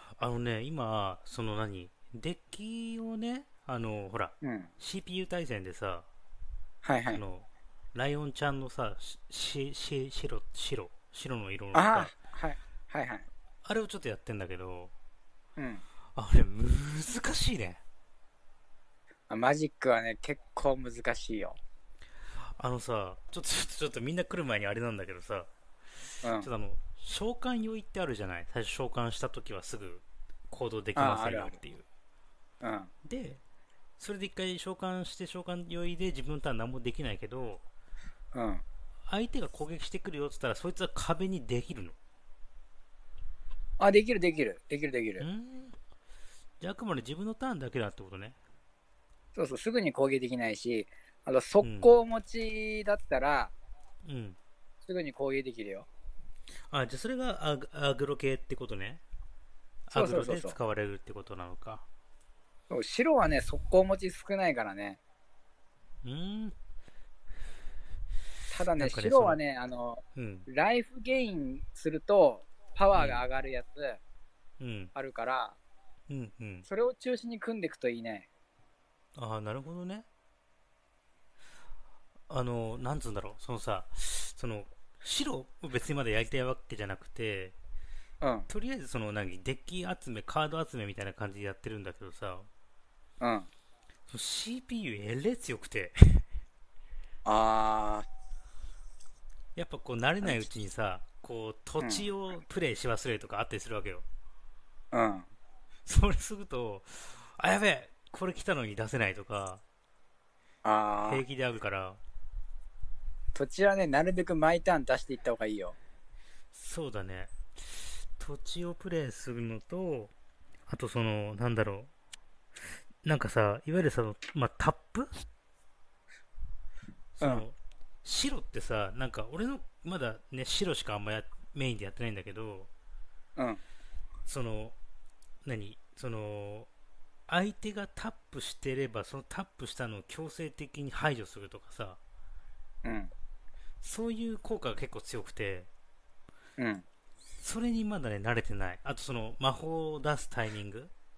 あのね、今、その何、デッキをね、あの、ほら、うん。 CPU 対戦でさ、はいはあい。の、ライオンちゃんのさ、し、し、白、白、白の色のあさ、あ、はい、はいはい。あれをちょっとやってんだけど、うん。あれ、難しいね。あマジックはね、結構難しいよ。あのさ、ちょっと、ちょっと、ちょっとみんな来る前にあれなんだけどさ、うちょんっ。とあの、召喚用意ってあるじゃない最初召喚した時はすぐ行動できませあんあよるあるっていう。うん。で、それで一回召喚して召喚用意で自分のターン何もできないけど、うん。相手が攻撃してくるよって言ったら、そいつは壁にできるの。あ、できるできる。できるできる。んじゃあ、あくまで自分のターンだけだってことね。そうそう、すぐに攻撃できないし、あと速攻持ちだったら、うん。すぐに攻撃できるよ。あ、じゃあそれがアグアグロ系ってことね。そアうグそうロそうでそう使われるってことなのか。そう白はね、速攻持ち少ないからね。うん。ただね、なんかね白はね、あの、うん。ライフゲインすると、パワーが上がるやつうん。あるから、うん。うん。それを中心に組んでいくといいね。ああ、なるほどね。あの、なんつうんだろう。そのさ、その、白を別にまだやりたいわけじゃなくて、うん、とりあえずその何、デッキ集め、カード集めみたいな感じでやってるんだけどさ、うん。その CPU えれ強くて、あやっぱこう慣れないうちにさ、こう土地をプレイし忘れるとかあったりするわけよ。ー、うん。それすると、あ、やべえ、これ来たのに出せないとか、あ平ー、気であるから、土地はね、なるべく毎ターン出していった方がいいよ。そうだね。土地をプレイするのと、あとその、なんだろう。なんかさ、いわゆるその、まあ、タップその、うん白ってさ、なんか俺の、まだね、白しかあんまやメインでやってないんだけど、うん、その何その相手がタップしてればそのタップしたのを強制的に排除するとかさうん、そういう効果が結構強くてうん。それにまだね慣れてないあとその魔法を出すタイミング